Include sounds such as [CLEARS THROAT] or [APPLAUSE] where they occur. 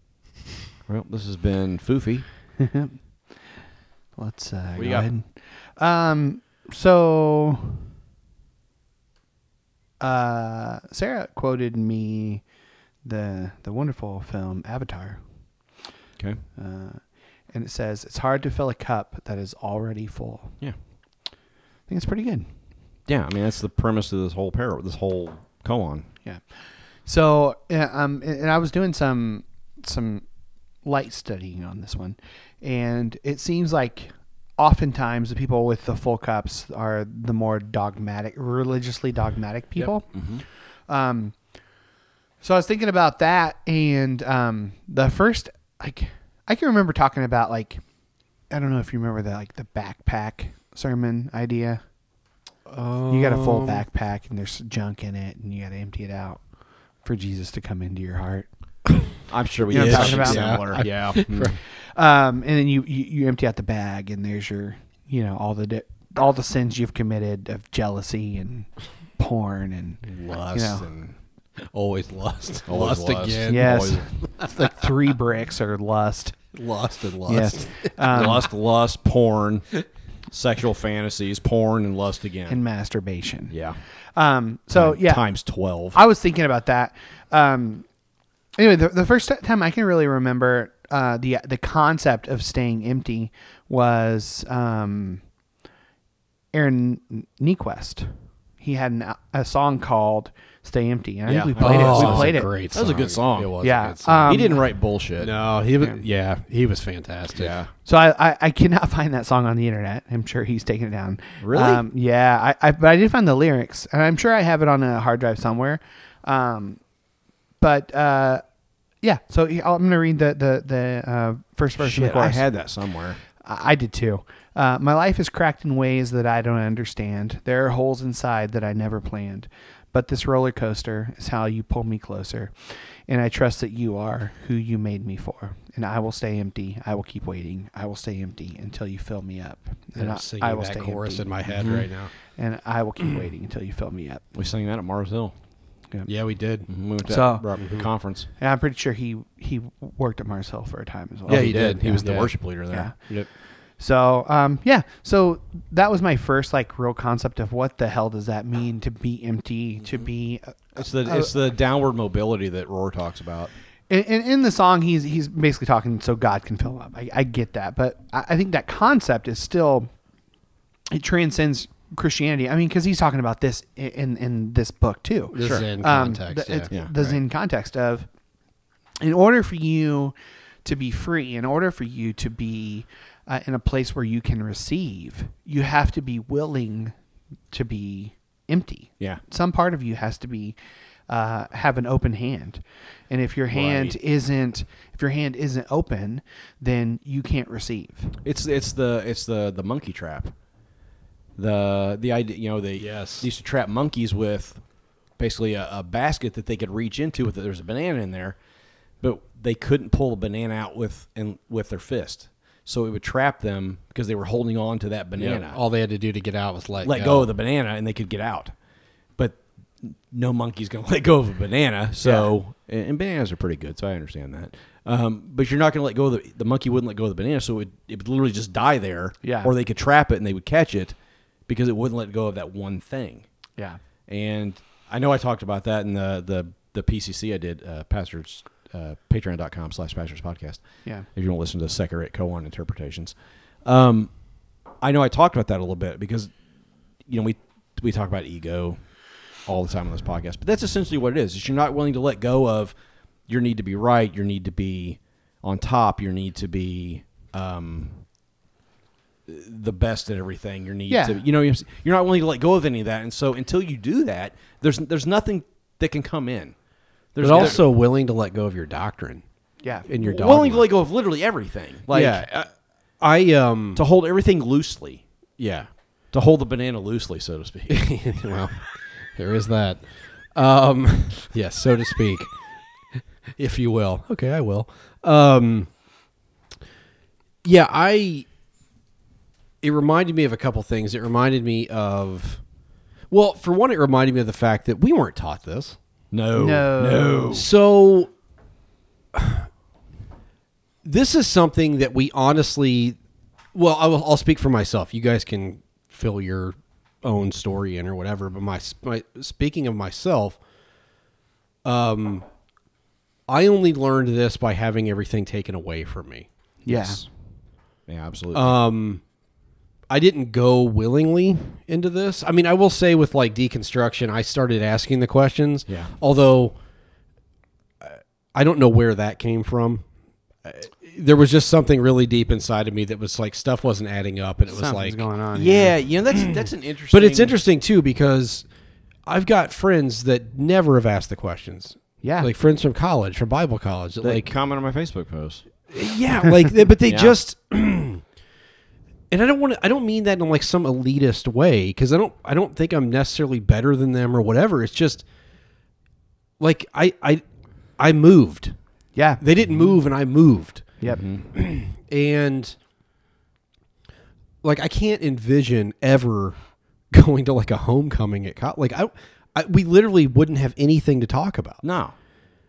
Well, this has been Foofy. Let's uh, What go you got? ahead. Um, so, uh, Sarah quoted me the the wonderful film Avatar, Okay. uh, and it says it's hard to fill a cup that is already full. Yeah. I think it's pretty good. Yeah, I mean that's the premise of this whole pair, this whole koan. Yeah. So, yeah, um, and and I was doing some some light studying on this one, and it seems like oftentimes the people with the full cups are the more dogmatic, religiously dogmatic people. Um, so I was thinking about that, and um, the first like I can remember talking about like I don't know if you remember the like the backpack sermon idea. You got a full backpack and there's junk in it, and you got to empty it out for Jesus to come into your heart. I'm sure we You know did what I'm something talking similar. [LAUGHS] Yeah. Mm. Um, and then you, you you empty out the bag, and there's your you know all the di- all the sins you've committed of jealousy and porn and Lust You know. [LAUGHS] and always lust. Always lust, lust. again. yes, Always It's [LAUGHS] like three bricks or lust. lust and lust. Yes, um, lust, lust, porn, sexual fantasies, porn, and lust again. and masturbation. yeah. Um. So yeah, Times twelve. I was thinking about that. Um, anyway, the, the first time I can really remember uh, the the concept of staying empty was um, Aaron Nequest. He had an, a song called "Stay Empty," and I Yeah. think we played Oh, it. that We was played a it. Great That was a good song. It was Yeah, a good song. um, he didn't write bullshit. no, he was, yeah, he was fantastic. Yeah. So I, I, I cannot [LAUGHS] find that song on the internet. I'm sure he's taken it down. Really? Um, yeah. I, I but I did find the lyrics, and I'm sure I have it on a hard drive somewhere. Um, but uh, yeah. So he- I'm gonna read the the the uh, first verse of the Shit, I chorus. had that somewhere. I I did too. Uh, my life is cracked in ways that I don't understand. There are holes inside that I never planned. But this roller coaster is how you pull me closer. And I trust that you are who you made me for. And I will stay empty. I will keep waiting. I will stay empty until you fill me up. And I'm I, singing I will that stay chorus empty. Mm-hmm. in my head right now. [CLEARS THROAT] and I will keep waiting until you fill me up. We sang that at Mars Hill. Mm-hmm. Yeah, we did. We went to So- that rock conference. And I'm pretty sure he he worked at Mars Hill for a time as well. Yeah, he did. He was the Oh, Yeah. worship leader there. Yeah. So um, yeah, so that was my first like real concept of what the hell does that mean to be empty, to be. uh, It's the it's the downward mobility that Roar talks about. And, and in the song, he's he's basically talking so God can fill him up. I, I get that, but I, I think that concept is still it transcends Christianity. I mean, because he's talking about this i- in in this book too. The Sure. Zen context, Um, the, it's yeah. Yeah, the Zen context of, in order for you to be free, in order for you to be uh, in a place where you can receive, you have to be willing to be empty. Yeah. some part of you has to be. Uh, have an open hand, and if your hand Right. isn't if your hand isn't open, then you can't receive. It's it's the it's the the monkey trap. The the idea you know they Yes. they used to trap monkeys with basically a, a basket that they could reach into with there's a banana in there, but they couldn't pull a banana out with and with their fist. So it would trap them because they were holding on to that banana. All they had to do to get out was let, let go of the banana and they could get out. But no monkey's going to [LAUGHS] let go of a banana. So, and, and bananas are pretty good, so I understand that. Um, but you're not going to let go of the, the monkey wouldn't let go of the banana, so it, would- it would literally just die there. Yeah. Or they could trap it and they would catch it because it wouldn't let go of that one thing. Yeah. And I know I talked about that in the the, the PCC I did, uh, pastors, uh, patreon.com slash pastors podcast. Yeah. If you want to listen to Separate Koan interpretations. Um, I know I talked about that a little bit because, you know, we, we talk about ego all the time on this podcast, but that's essentially what it is. Is you're not willing to let go of your need to be right, your need to be on top, your need to be, um, the best at everything. Your need Yeah. to, you know, you're you're not willing to let go of any of that. And so until you do that, there's there's nothing that can come in. There's But also willing to let go of your doctrine. Yeah. In your dogma. willing to let go of literally everything. Like yeah. I, I um to hold everything loosely, yeah. to hold the banana loosely, so [LAUGHS] to speak. well, there is that. Um, [LAUGHS] yes, so to speak, if you will. Okay, I will. Um, yeah, I. It reminded me of a couple things. It reminded me of, well, for one, it reminded me of the fact that we weren't taught this. No, No. no. So [SIGHS] this is something that we honestly well I will, I'll speak for myself. You guys can fill your own story in or whatever, but my, my speaking of myself um I only learned this by having everything taken away from me. Yeah. Yeah, absolutely. Um, I didn't go willingly into this. I mean, I will say with like deconstruction, I started asking the questions. Yeah. Although uh, I don't know where that came from. Uh, There was just something really deep inside of me that was like stuff wasn't adding up, and it was Something's like, going on. yeah, you know that's that's an interesting. but it's interesting too because I've got friends that never have asked the questions. Yeah. like friends from college, from Bible college, that Like like comment on my Facebook post. yeah, like they, but they [LAUGHS] Yeah. just [CLEARS THROAT] and I don't want to I don't mean that in like some elitist way cuz I don't I don't think I'm necessarily better than them or whatever. It's just like I I I moved. yeah. They didn't Mm-hmm. move and I moved. Yep. Mhm. And like I can't envision ever [LAUGHS] going to like a homecoming at co- like I, I we literally wouldn't have anything to talk about No.